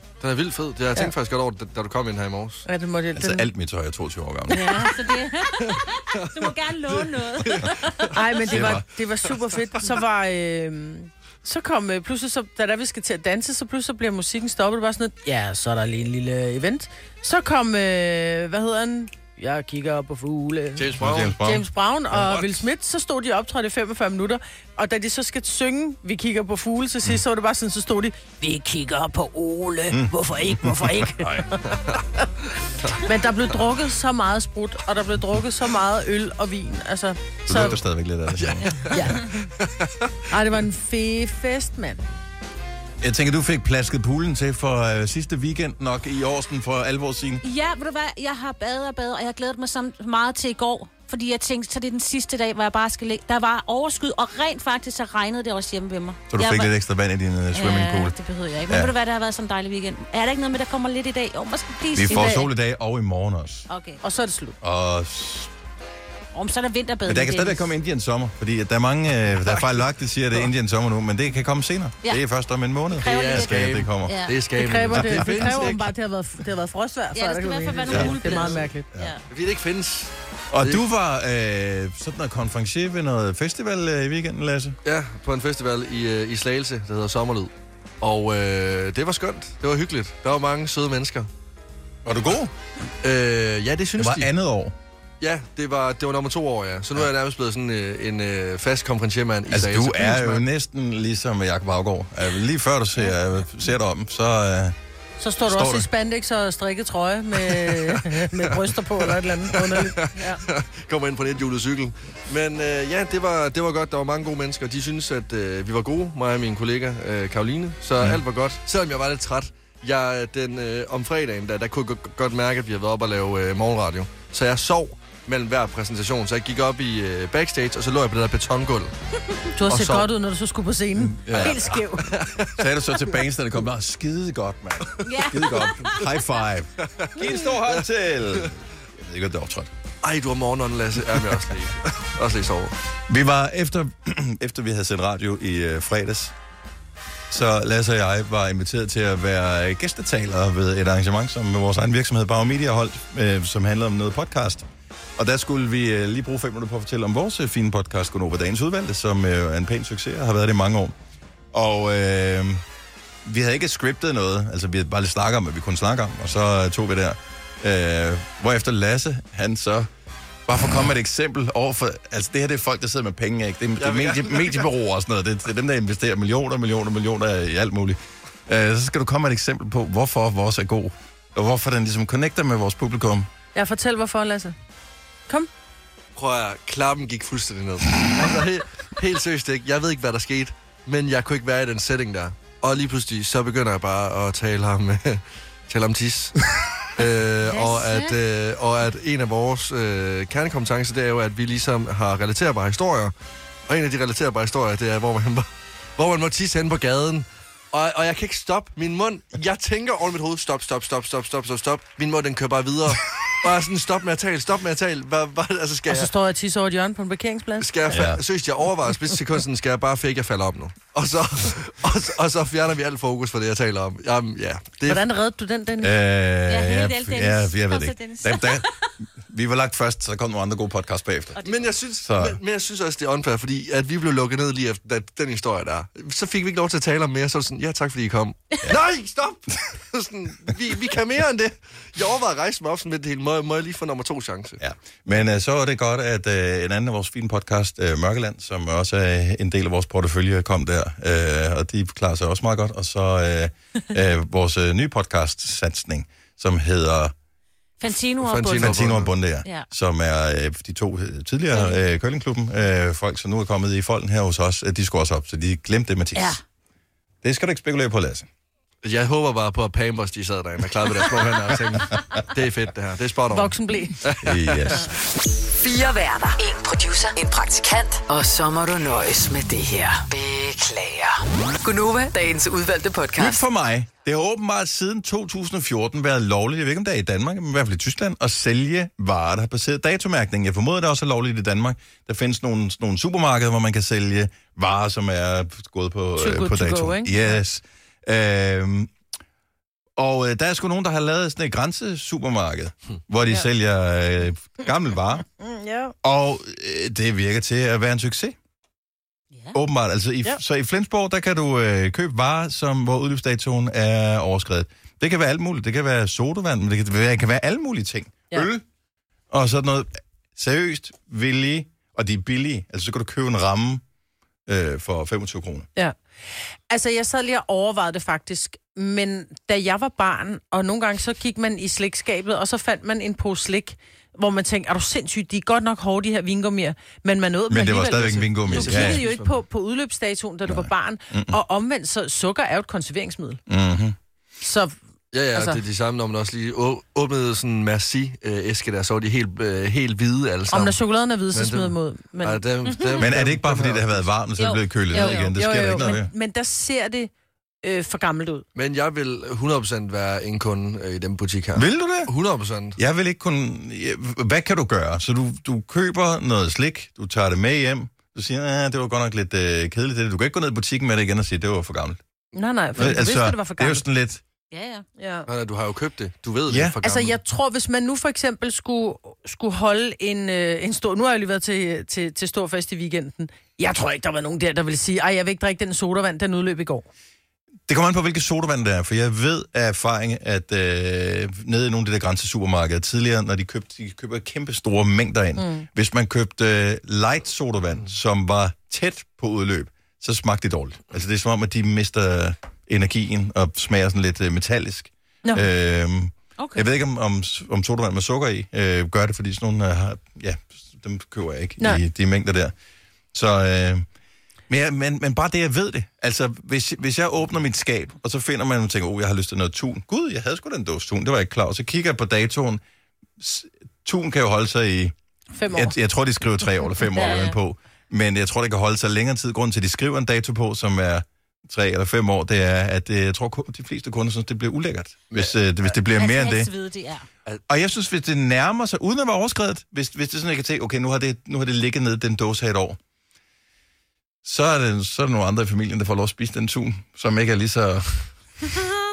Den er vildt fed. Det har jeg tænkt Ja. faktisk godt over, da- da du kom ind her i morges. ja det måtte jeg. Altså den, alt mit tøj er 22 år gammel. Ja, så det... du må gerne låne noget. Ej, men det Det var- det var super fedt. Så var... Øh, så kom øh, pludselig, så, da der vi skal til at danse, så pludselig så bliver musikken stoppet. Det var sådan noget, ja, så er der lige en lille event. Så kom, øh, hvad hedder han? Jeg kigger op på fugle. James Brown. James Brown. James Brown og What? Will Smith, så stod de optrådt i 45 minutter. Og da de så skal synge, vi kigger på fugle til sidst, så var det bare sådan, så stod de, vi kigger på Ole. Hvorfor ikke, hvorfor ikke? Men der blev drukket så meget sprut, og der blev drukket så meget øl og vin. Altså, Du lugter stadigvæk lidt af det. Ja. Ja. Ej, det var en fed fest, mand. Jeg tænker, du fik plasket poolen til for øh, sidste weekend nok i Årsten for alvor siden. Ja, ved du hvad, jeg har badet og badet, og jeg har glædet mig så meget til i går. Fordi jeg tænkte, så det er den sidste dag, hvor jeg bare skal ligge. Der var overskud, og rent faktisk så regnede det også hjemme ved mig. Så du jeg fik var... lidt ekstra vand i din uh, swimmingpool. Ja, det behøver jeg ikke. Men Ja. ved du hvad, det har været sådan en dejlig weekend. Er der ikke noget med, der kommer lidt i dag? Jo, måske blive Vi får dag. sol i dag og i morgen også. Okay. Og så er det slut. Og Om så er der vinterbad. Men der kan stadigvæk komme Indian sommer, fordi der er mange, øh, der er fejlagtigt, der siger, at det er Indian sommer nu, men det kan komme senere. Ja. Det er først om en måned. Kræver Det er skab. det kommer. Ja. Det er Det skabende. kræver, det, det det kræver ikke. åbenbart, det har været, det har været frostvejr. Ja, der skal kan i hvert fald blive- være nogle Ja, Det er meget mærkeligt. Ja. Fordi det ikke findes. Og Det- du var øh, sådan noget konferencier ved noget festival øh, i weekenden, Lasse. Ja, på en festival i, øh, i Slagelse, der hedder Sommerlyd. Og øh, det var skønt. Det var hyggeligt. Der var mange søde mennesker. Var du god? Øh, ja, det Det synes var de. andet år. Ja, det var, det var nummer to år, ja. Så nu er jeg nærmest blevet sådan øh, en øh, fast konferenciermand i Altså, Slagelse. du er jo næsten ligesom Jakob Havgaard. Øh, Lige før du ser, ser dig om, så... Øh, Så står du Står også der? i spandex og strikket trøje med, med bryster på, eller et eller andet underligt. Ja. kommer ind på en ethjulet cykel. Men øh, ja, det var, det var godt. Der var mange gode mennesker. De synes at øh, vi var gode, mig og min kollega øh, Karoline. Så Mm. alt var godt. Selvom jeg var lidt træt. Jeg, den, øh, om fredagen, der, der kunne jeg go- godt mærke, at vi havde været op og lave øh, morgenradio. Så jeg sov mellem hver præsentation. Så jeg gik op i øh, backstage, og så lå jeg på det der betongulv. Du har set så- godt ud, når du så skulle på scenen. Ja. Helt skæv. sagde du så til bands, det kom, Nå, skide godt, mand. Ja. Skide godt. High five. Giv en stor hånd til. Jeg ved ikke, om det er optrådt. Ej, du har morgenånden, Lasse. Ja, men jeg er også lige, også lige sovet. Vi var efter, efter vi havde sendt radio i øh, fredags, så Lasse og jeg var inviteret til at være gæstetalere ved et arrangement, som vores egen virksomhed Bauer Media holdt, øh, som handlede om noget podcast. Og der skulle vi øh, lige bruge fem minutter på at fortælle om vores øh, fine podcast, Gunova Dagens Udvalgte, som øh, er en pæn succes og har været det i mange år. Og øh, vi havde ikke scriptet noget, altså vi havde bare lidt snakket om, hvad vi kunne snakke om, og så øh, tog vi der. Øh, hvorefter Lasse, han så Bare for at komme med et eksempel over for... Altså, det her det er folk, der sidder med penge, ikke? Det er, det er medie, mediebureauer og sådan noget. Det, det er dem, der investerer millioner, millioner, millioner i alt muligt. Uh, så skal du komme med et eksempel på, hvorfor vores er god. Og hvorfor den ligesom connecter med vores publikum. Jeg fortæl, hvorfor, Lasse. Kom. Prøv at klappen gik fuldstændig ned. Altså, helt, helt seriøst ikke. Jeg ved ikke, hvad der skete, men jeg kunne ikke være i den setting der. Og lige pludselig, så begynder jeg bare at tale om, tale om tis. øh, og, at, øh, og at en af vores øh, kernekompetencer, det er jo, at vi ligesom har relaterbare historier. Og en af de relaterbare historier, det er, hvor man, må- hvor man må tisse hen på gaden. Og, og jeg kan ikke stoppe min mund. Jeg tænker over mit hoved, stop, stop, stop, stop, stop, stop, stop. Min mund, den kører bare videre. Og jeg er sådan, stop med at tale, stop med at tale. Hvad, hvad, altså, skal Og så jeg, står jeg og tisser over et hjørne på en parkeringsplads. skal jeg, Ja. ja. seriøst, jeg overvejer spids sekund, sådan, skal jeg bare fake, jeg falder op nu. Og så, og, så- og så fjerner vi alt fokus for det, jeg taler om. Jamen, ja. Det, Hvordan reddede du den, Dennis? Øh, helt ja, ærligt, Dennis. ja, jeg ved det ikke. Da, da, vi var lagt først, så kom nogle andre gode podcasts bagefter. men, jeg synes, Så- men, men, jeg synes også, det er unfair, fordi at vi blev lukket ned lige efter den, historie der. Så fik vi ikke lov til at tale om mere, så sådan, ja, tak fordi I kom. Nej, stop! sådan, vi, vi kan mere end det. Jeg overvejede at rejse mig op sådan lidt det hele. Må, må jeg lige få nummer to chance? Ja, men øh, så er det godt, at øh, en anden af vores fine podcast, øh, Mørkeland, som også er en del af vores portefølje, kom der, øh, og de klarer sig også meget godt. Og så øh, øh, vores øh, nye podcast-satsning, som hedder Fantino og Fantino. Fantino og Bunde, ja. Ja. som er øh, de to øh, tidligere øh, curlingklubben, øh, folk, som nu er kommet i folden her hos os, øh, de skulle også op, så de glemte det, Mathis. Ja. Det skal du ikke spekulere på, Lasse. Jeg håber bare på, at Pampers, de sad derinde og klarede med deres små hænder og tænkte, det er fedt det her. Det er spot on. Voksenblæ. Yes. Fire værter. En producer. En praktikant. Og så må du nøjes med det her. Beklager. Gunova, dagens udvalgte Nyt podcast. for mig. Det har åbenbart siden 2014 været lovligt, jeg ved ikke om det er i Danmark, men i hvert fald i Tyskland, at sælge varer, der har baseret datomærkning. Jeg formoder, det er også er lovligt i Danmark. Der findes nogle, nogle supermarkeder, hvor man kan sælge varer, som er gået på, øh, på to dato. go, ikke? Yes. Øhm, og øh, der er sgu nogen, der har lavet sådan et grænsesupermarked, hvor de ja. sælger øh, gamle varer, Mm, ja. og øh, det virker til at være en succes. Ja. Åbenbart. Altså i, ja. Så i Flensborg, der kan du øh, købe varer, som, hvor udløbsdatoen er overskrevet. Det kan være alt muligt. Det kan være sodavand, men det kan, det kan være alle mulige ting. Ja. Øl og sådan noget. Seriøst, billige, og de er billige. Altså så kan du købe en ramme øh, for 25 kroner. Ja. Altså, jeg sad lige og overvejede det faktisk, men da jeg var barn, og nogle gange så gik man i slikskabet, og så fandt man en pose slik, hvor man tænker, er du sindssygt, de er godt nok hårde, de her vingummier, men man nåede Men det var stadigvæk en vingummi. Du kiggede ja. jo ikke på, på udløbsdatoen, da du var barn, og omvendt, så sukker er jo et konserveringsmiddel. Mm-hmm. Så Ja, ja, Altså- det er de samme, når man også lige åbnede sådan en Merci-æske der, så var de helt, øh, helt hvide alle om sammen. når chokoladen er hvid, så smider mod. Men, Ej, dem, dem, Men er det ikke bare, fordi det har været varmt, og så er det Jo. blevet kølet jo, ned igen? Det jo, sker jo, der jo, ikke noget men, men der ser det øh, for gammelt ud. Men jeg vil 100% være en kunde øh, i den butik her. Vil du det? 100%. Jeg vil ikke kunne... Hvad kan du gøre? Så du, du køber noget slik, du tager det med hjem, du siger, at det var godt nok lidt øh, kedeligt. det. Du kan ikke gå ned i butikken med det igen og sige, det var for gammelt. Nej, nej, for altså, vidste, det var for det er jo gammelt. sådan lidt... Ja, ja. Ja. Nej, nej, du har jo købt det. Du ved, det Ja. er for Altså, jeg tror, hvis man nu for eksempel skulle, skulle holde en, øh, en stor... Nu har jeg lige været til, til, til stor fest i weekenden. Jeg tror ikke, der var nogen der, der ville sige, ej, jeg vil ikke drikke den sodavand, den udløb i går. Det kommer an på, hvilke sodavand det er, for jeg ved af erfaring, at øh, nede i nogle af de der grænsesupermarkeder tidligere, når de, købte, de køber kæmpe store mængder ind, mm. hvis man købte øh, light sodavand, som var tæt på udløb, så smagte det dårligt. Altså det er som om, at de mister energien og smager sådan lidt øh, metallisk. Nå. Øhm, Okay. jeg ved ikke, om, om, om sodavand med sukker i øh, gør det, fordi sådan nogle øh, har, ja, dem køber jeg ikke Nej. i de mængder der. Så, øh, men, jeg, men, men bare det, jeg ved det. Altså, hvis, hvis jeg åbner mit skab, og så finder man og tænker, oh, jeg har lyst til noget tun. Gud, jeg havde sgu da en dåse tun, det var jeg ikke klar over. Så kigger jeg på datoen. Tun kan jo holde sig i... Fem år. Jeg, jeg tror, de skriver tre år eller fem år Ja, på. Men jeg tror, det kan holde sig længere tid. Grunden til, at de skriver en dato på, som er tre eller fem år, det er, at øh, jeg tror, de fleste kunder synes, det bliver ulækkert, hvis, øh, det- hvis det bliver mere end det. Vide, det er. Og jeg synes, hvis det nærmer sig, uden at være overskrevet, hvis, hvis det sådan, jeg kan tænke, okay, nu har det, nu har det ligget nede i den dåse her et år, så er, det, så er der nogle andre i familien, der får lov at spise den tun, som ikke er lige så,